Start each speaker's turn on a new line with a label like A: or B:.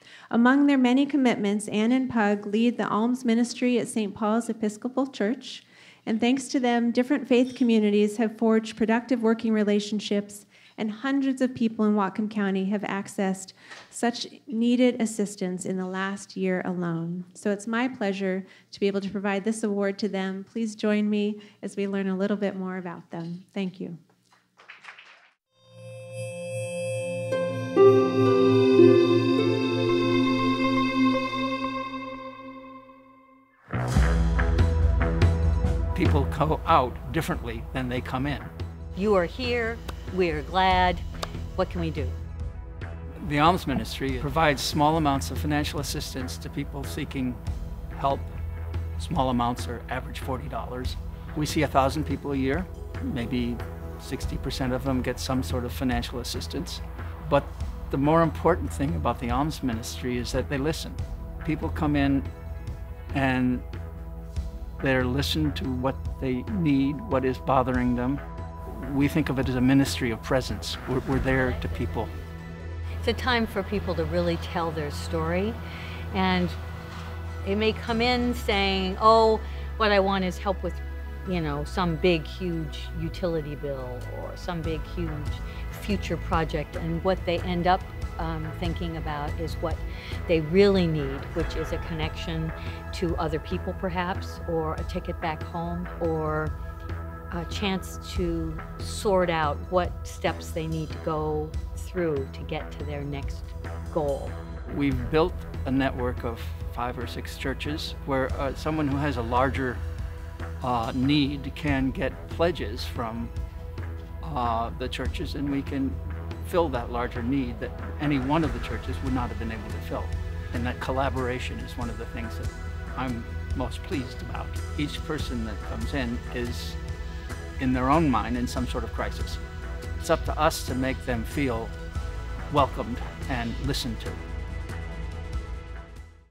A: Among their many commitments, Anne and Pug lead the alms ministry at St. Paul's Episcopal Church and thanks to them, different faith communities have forged productive working relationships, and hundreds of people in Whatcom County have accessed such needed assistance in the last year alone. So it's my pleasure to be able to provide this award to them. Please join me as we learn a little bit more about them. Thank you.
B: People go out differently than they come in.
C: You are here. We are glad. What can we do?
B: The Alms Ministry provides small amounts of financial assistance to people seeking help. Small amounts are average $40. We see a thousand people a year. Maybe 60% of them get some sort of financial assistance. But the more important thing about the Alms Ministry is that they listen. People come in and they're listened to what they need, what is bothering them. We think of it as a ministry of presence. We're, we're there to people.
C: It's a time for people to really tell their story. And they may come in saying, oh, what I want is help with, you know, some big, huge utility bill or some big, huge future project. And what they end up um, thinking about is what they really need, which is a connection to other people, perhaps, or a ticket back home, or a chance to sort out what steps they need to go through to get to their next goal.
B: We've built a network of five or six churches where uh, someone who has a larger uh, need can get pledges from uh, the churches and we can fill that larger need that any one of the churches would not have been able to fill. And that collaboration is one of the things that I'm most pleased about. Each person that comes in is in their own mind in some sort of crisis. It's up to us to make them feel welcomed and listened to.